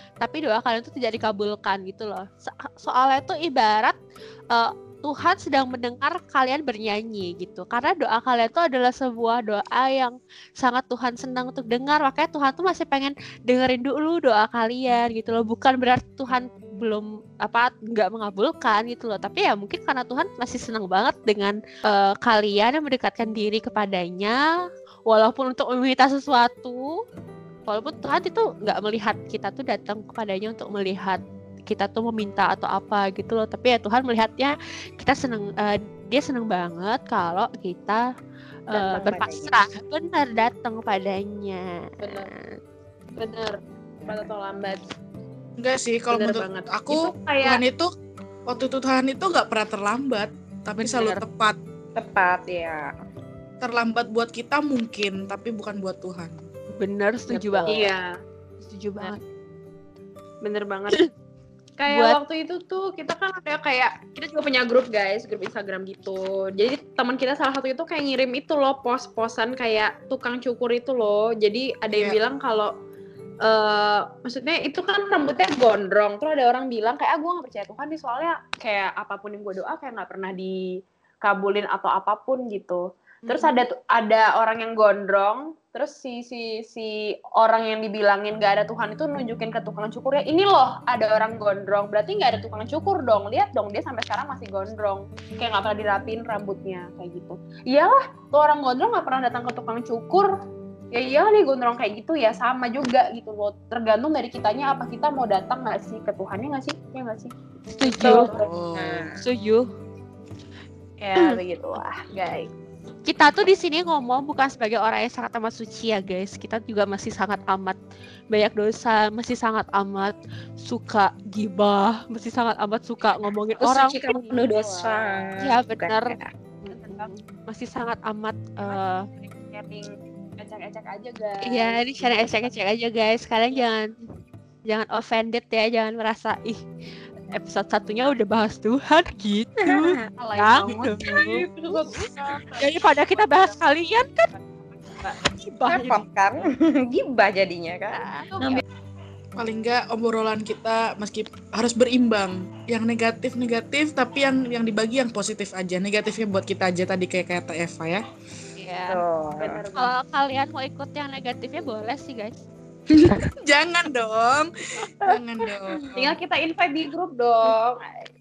tapi doa kalian tuh tidak dikabulkan gitu loh. So- soalnya tuh ibarat eh, Tuhan sedang mendengar kalian bernyanyi gitu. Karena doa kalian tuh adalah sebuah doa yang sangat Tuhan senang untuk dengar. Makanya Tuhan tuh masih pengen dengerin dulu doa kalian gitu loh. Bukan berarti Tuhan belum apa nggak mengabulkan gitu loh tapi ya mungkin karena Tuhan masih senang banget dengan eh, kalian yang mendekatkan diri kepadanya walaupun untuk meminta sesuatu walaupun Tuhan itu nggak melihat kita tuh datang kepadanya untuk melihat kita tuh meminta atau apa gitu loh tapi ya Tuhan melihatnya kita seneng eh, dia seneng banget kalau kita Datang berpasrah benar datang padanya Benar. Benar. Cepat atau lambat. Enggak sih, kalau menurut banget. aku Itu kayak Tuhan itu waktu itu Tuhan itu nggak pernah terlambat, tapi selalu Bener. tepat. Tepat ya. Terlambat buat kita mungkin, tapi bukan buat Tuhan. bener setuju Betul. banget iya, setuju banget bener banget. kayak Buat- waktu itu tuh kita kan ada kayak kita juga punya grup guys, grup Instagram gitu. Jadi teman kita salah satu itu kayak ngirim itu loh pos-posan kayak tukang cukur itu loh. Jadi ada yang Iya. bilang kalau eh maksudnya itu kan rambutnya gondrong. Terus ada orang bilang kayak ah gue gak percaya Tuhan nih soalnya kayak apa pun yang gue doa kayak nggak pernah dikabulin atau apa pun gitu. Terus ada ada orang yang gondrong, terus si si si orang yang dibilangin gak ada Tuhan itu nunjukin ke tukang cukurnya, ini loh ada orang gondrong, berarti nggak ada tukang cukur dong. Lihat dong dia sampai sekarang masih gondrong, kayak nggak pernah dirapin rambutnya kayak gitu. Iyalah, tuh orang gondrong nggak pernah datang ke tukang cukur. Ya iyalah dia gondrong kayak gitu ya sama juga gitu loh. Tergantung dari kitanya apa kita mau datang nggak sih ke Tuhannya nggak sih? Ya nggak sih? setuju Oh. Nah, setuju Ya begitulah guys. kita tuh di sini ngomong bukan sebagai orang yang sangat amat suci ya guys kita juga masih sangat amat banyak dosa masih sangat amat suka gibah masih sangat amat suka ngomongin orang suci kamu penuh dosa. Ya, benar. masih sangat amat eh Sharing ecek-ecek aja guys. Iya, ini share ecek-ecek aja guys. Kalian jangan jangan offended ya, jangan merasa ih episode satunya udah bahas Tuhan gitu. Jangan banget. dong. Daripada kita bahas kalian kan gibah jadi. Repot kan? Gibah jadinya kan? Paling nggak obrolan kita meski harus berimbang. Yang negatif-negatif, tapi yang yang dibagi yang positif aja. Negatifnya buat kita aja tadi kayak kata Eva ya. Iya. Kalau kalian mau ikut yang negatifnya boleh sih guys. Jangan dong. Jangan dong. Tinggal kita invite di grup dong.